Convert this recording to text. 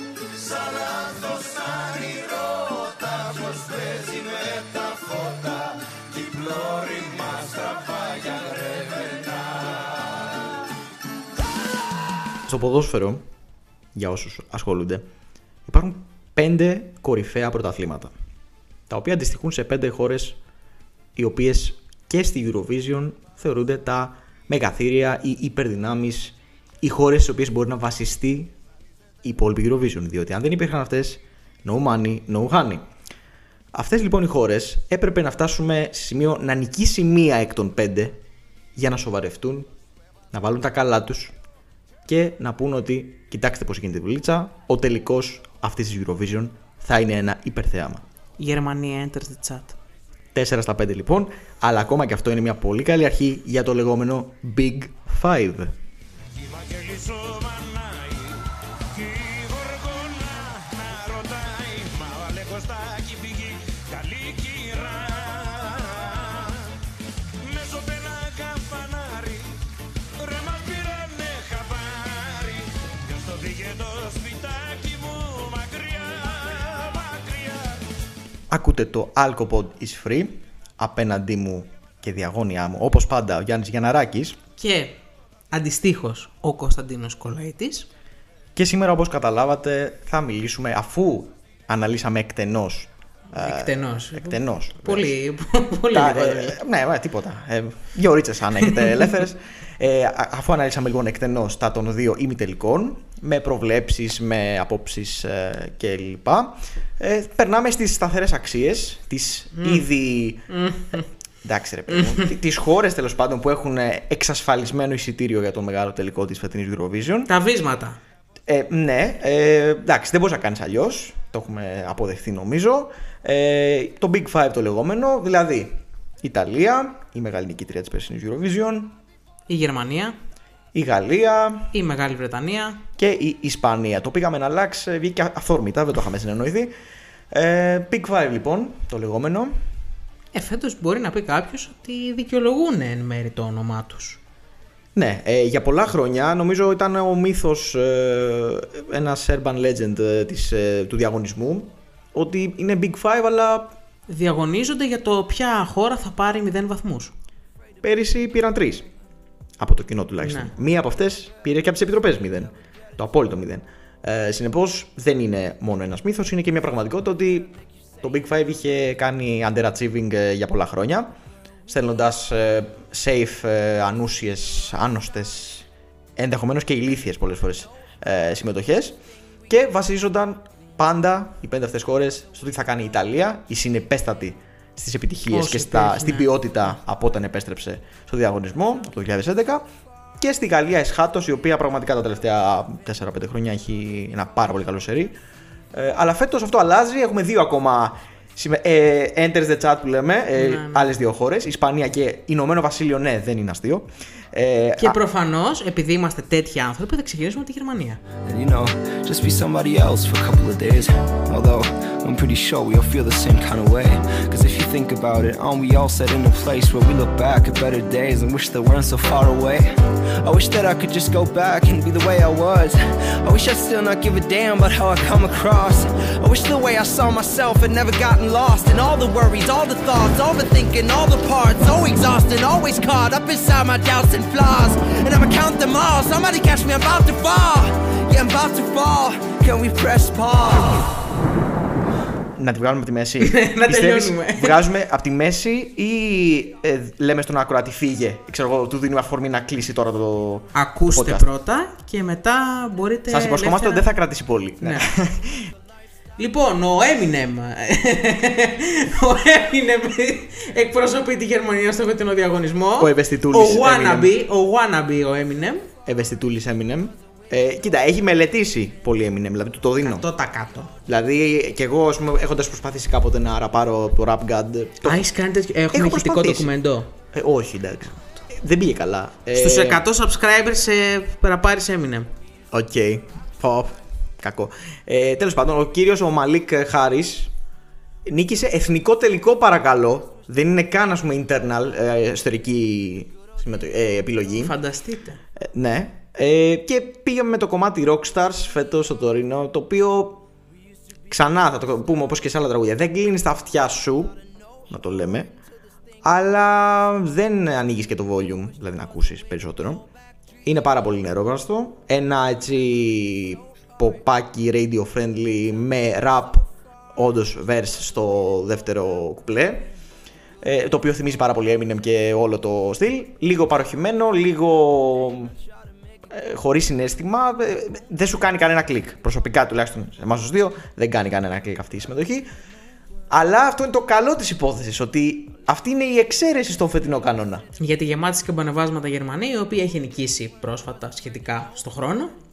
Σαν λάθος όνειρώτα πως παίζει με τα φώτα κι η πλώρη μας τραβάει για γρεβενά Στο ποδόσφαιρο, για όσους ασχολούνται, υπάρχουν πέντε κορυφαία πρωταθλήματα. Τα οποία αντιστοιχούν σε πέντε χώρες οι οποίες και στη Eurovision θεωρούνται τα μεγαθύρια ή υπερδυνάμεις οι χώρες στις οποίες μπορεί να βασιστεί η υπόλοιπη Eurovision. Διότι αν δεν υπήρχαν αυτές, no money, no honey. Αυτές λοιπόν οι χώρες έπρεπε να φτάσουμε σε σημείο να νικήσει μία εκ των πέντε για να σοβαρευτούν, να βάλουν τα καλά τους και να πούν ότι κοιτάξτε πώς γίνεται η δουλίτσα, ο τελικός αυτής της Eurovision θα είναι ένα υπερθέαμα. Γερμανία enters the chat. 4 στα 5 λοιπόν, αλλά ακόμα και αυτό είναι μια πολύ καλή αρχή για το λεγόμενο Big Five. Ακούτε το Alcopod is free, απέναντί μου και διαγώνια μου, όπως πάντα ο Γιάννης Γιανναράκης Και αντιστοίχως ο Κωνσταντίνος Κολαϊτής. και σήμερα όπως καταλάβατε θα μιλήσουμε αφού αναλύσαμε εκτενώς ε, Εκτενώς. εκτενώς Πολύ, πολύ Τα, λίγο. ε, ναι, ε, τίποτα. Ε, δύο ρίτσες αν έχετε ελεύθερες. Ε, α- αφού αναλύσαμε λοιπόν εκτενώς τα των δύο ημιτελικών, με προβλέψεις, με απόψεις ε, κλπ. Ε, περνάμε στις σταθερές αξίες, τι ήδη. Εντάξει, ρε παιδί μου. Τι χώρες τέλος πάντων που έχουν ε, εξασφαλισμένο εισιτήριο για τον μεγάλο τελικό της φετινής Eurovision. Τα βίσματα. Ε, ναι, ε, εντάξει, δεν μπορείς να κάνεις αλλιώς. Το έχουμε αποδεχθεί νομίζω. Ε, το Big Five το λεγόμενο, δηλαδή Ιταλία, η μεγάλη νικήτρια της περσινής Eurovision, Η Γερμανία, η Γαλλία η Μεγάλη Βρετανία. και η Ισπανία. Το πήγαμε να αλλάξει, βγήκε αθόρμητα, δεν το είχαμε συνεννοηθεί. Ε, Big Five λοιπόν, το λεγόμενο. Ε, φέτος μπορεί να πει κάποιος ότι δικαιολογούν εν μέρη το όνομά τους. Ναι, ε, για πολλά χρόνια νομίζω ήταν ο μύθος ε, ένας urban legend ε, της, ε, του διαγωνισμού ότι είναι Big Five αλλά Διαγωνίζονται για το ποια χώρα θα πάρει 0 βαθμούς. Πέρυσι πήραν τρεις. Από το κοινό τουλάχιστον. Ναι. Μία από αυτές πήρε και από τις επιτροπές 0. Το απόλυτο 0. Ε, Συνεπώς δεν είναι μόνο ένας μύθος, είναι και μια πραγματικότητα ότι το Big Five είχε κάνει underachieving ε, για πολλά χρόνια. Στέλνοντας safe, ε, ανούσιες, άνοστες, ενδεχομένως και ηλίθιες πολλές φορές ε, συμμετοχές. Και βασίζονταν πάντα οι πέντε αυτές χώρες στο τι θα κάνει η Ιταλία, η συνεπέστατη στις επιτυχίες Όσο και στα, υπήρχε, στην ναι. ποιότητα από όταν επέστρεψε στο διαγωνισμό από το 2011 και στη Γαλλία Εσχάτος η οποία πραγματικά τα τελευταία 4-5 χρόνια έχει ένα πάρα πολύ καλό σερί ε, αλλά φέτος αυτό αλλάζει, έχουμε δύο ακόμα συμμε- ε, enters the chat που λέμε, ε, Ναι, ναι. άλλες δύο χώρες, Ισπανία και Ηνωμένο Βασίλειο ναι δεν είναι αστείο ε, Και α- προφανώς, επειδή είμαστε τέτοιοι άνθρωποι, θα ξεκινήσουμε από τη Γερμανία. And you know, just be somebody else for a couple of days. Although, I'm pretty sure we all feel the same kind of way. Cause if you think about it, aren't we all set in a place where we look back at better days and wish they weren't so far away? I wish that I could just go back and be the way I was. I wish I'd still not give a damn about how I come across. I wish the way I saw myself had never gotten lost in all the worries, all the thoughts, overthinking, all the parts. So exhausted, always caught up inside my doubts and flaws. And I'ma count them all. Somebody catch me, I'm about to fall. Yeah, I'm about to fall. Can we press pause? να τη βγάλουμε από τη μέση Να Πιστεύεις, τελειώνουμε. βγάζουμε από τη μέση ή ε, λέμε στον ακροατή φύγε ξέρω εγώ, του δίνουμε αφορμή να κλείσει τώρα το Ακούστε podcast. πρώτα και μετά μπορείτε. Σας υποσχόμαστε ότι δεν θα κρατήσει πολύ Ναι. Λοιπόν, ο Eminem. ο Eminem εκπροσωπεί τη Γερμανία στο φετινό διαγωνισμό. Ο ευαισθητούλης Ο wannabe, Eminem. ο wannabe ο Eminem. Ευαισθητούλης Eminem. Ε, κοίτα, έχει μελετήσει πολύ Eminem, δηλαδή του το δίνω. Το τα κάτω. Δηλαδή, κι εγώ, ας πούμε, έχοντας προσπαθήσει κάποτε να ραπάρω το Rap God. Το... Α, έχεις κάνει τέτοιο. Έχουμε Έχω ηχητικό προσπαθήσει. ντοκουμεντό. Ε, όχι, εντάξει. Δεν πήγε καλά. Ε, Στους 100 subscribers σε παραπάρεις Eminem. Οκ. Πω, Κακό. Ε, Τέλος πάντων, ο κύριος ο Μαλίκ Χάρη Νίκησε εθνικό τελικό, παρακαλώ. Δεν είναι καν, ας πούμε, internal, ε, ιστορική συμμετω- ε, επιλογή. Φανταστείτε. Ε, ναι. Ε, και πήγαμε με το κομμάτι Rockstars φέτος στο Τωρίνο, το οποίο ξανά θα το πούμε όπως και σε άλλα τραγούδια. Δεν κλείνεις τα αυτιά σου, να το λέμε, αλλά δεν ανοίγεις και το volume, δηλαδή να ακούσεις περισσότερο. Είναι πάρα πολύ νερόβραστο. Ένα έτσι ποπάκι radio friendly με rap όντως verse στο δεύτερο κουπλέ. Ε, το οποίο θυμίζει πάρα πολύ Eminem και όλο το στυλ. Λίγο παροχημένο, λίγο ε, χωρίς συνέστημα. Ε, δεν σου κάνει κανένα κλικ. Προσωπικά τουλάχιστον σε εμάς τους δύο δεν κάνει κανένα κλικ αυτή η συμμετοχή. Αλλά αυτό είναι το καλό της υπόθεσης, ότι αυτή είναι η εξαίρεση στον φετινό κανόνα. Για τη γεμάτη σκαμπανεβάσματα Γερμανία, η οποία έχει νικήσει πρόσφατα σχετικά στο χρόνο.